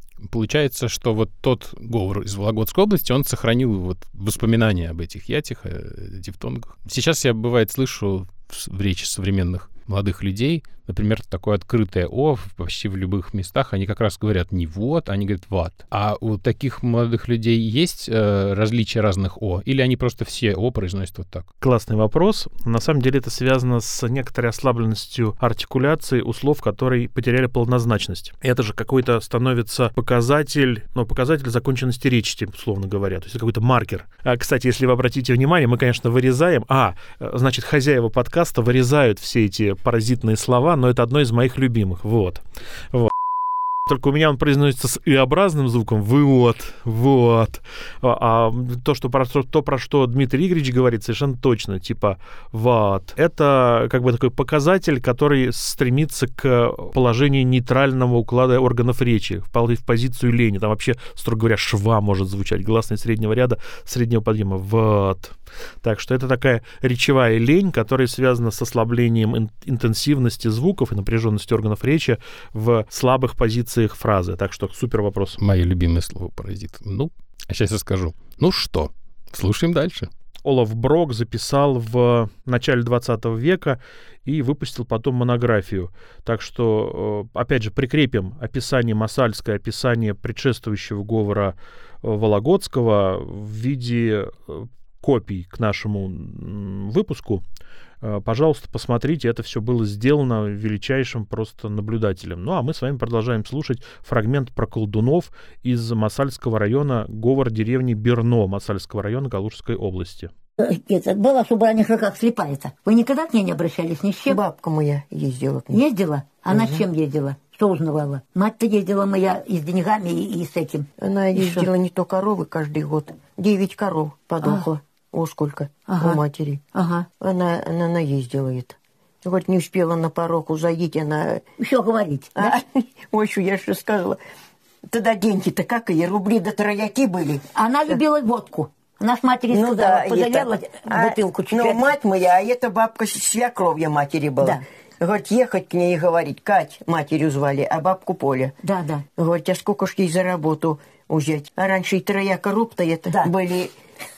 получается, что вот тот говор из Вологодской области, он сохранил вот воспоминания об этих ятях, дифтонгах. Сейчас я, бывает, слышу в речи современных молодых людей, например, такое открытое «о» почти в любых местах, они как раз говорят не «вот», они говорят «ват». А у таких молодых людей есть э, различия разных «о», или они просто все «о» произносят вот так? Классный вопрос. На самом деле это связано с некоторой ослабленностью артикуляции у слов, которые потеряли полнозначность. Это же какой-то становится показатель, ну, показатель законченности речи, условно говоря, то есть какой-то маркер. А, кстати, если вы обратите внимание, мы, конечно, вырезаем, а, э, значит, хозяева подкаста вырезают все эти паразитные слова, но это одно из моих любимых. Вот. вот. Только у меня он произносится с и-образным звуком. Вот, вот. А, а то, что про, то, про что Дмитрий Игоревич говорит, совершенно точно. Типа, вот. Это как бы такой показатель, который стремится к положению нейтрального уклада органов речи, в, в позицию лени. Там вообще, строго говоря, шва может звучать. Гласный среднего ряда, среднего подъема. Вот. Так что это такая речевая лень, которая связана с ослаблением интенсивности звуков и напряженности органов речи в слабых позициях фразы. Так что супер вопрос. Мое любимое слово паразит. Ну, а сейчас я скажу. Ну что, слушаем дальше. Олаф Брок записал в начале 20 века и выпустил потом монографию. Так что, э, опять же, прикрепим описание Масальское, описание предшествующего говора э, Вологодского в виде э, копий к нашему выпуску. Э, пожалуйста, посмотрите, это все было сделано величайшим просто наблюдателем. Ну а мы с вами продолжаем слушать фрагмент про колдунов из Масальского района, говор деревни Берно Масальского района Калужской области. Это было, чтобы они как слепая-то. Вы никогда к ней не обращались ни с чем? Бабка моя ездила к ней. Ездила? Она угу. с чем ездила? Что узнавала? Мать-то ездила моя и с деньгами, и, и с этим. Она ездила не то коровы каждый год. Девять коров подохло. А. О, сколько ага. у матери. Ага. Она, она наездила это. Вот не успела на порог узаить, она... Все говорить, а? Ой, что я что сказала. Тогда деньги-то как и рубли до трояки были. Она любила водку. Наш матери ну, сказала, да, это, бутылку чуть Ну, мать моя, а эта бабка свекровья матери была. Да. Говорит, ехать к ней и говорить, Кать, матерью звали, а бабку Поля. Да, да. Говорит, а сколько ж ей за работу взять? А раньше и трояка руб-то это да. были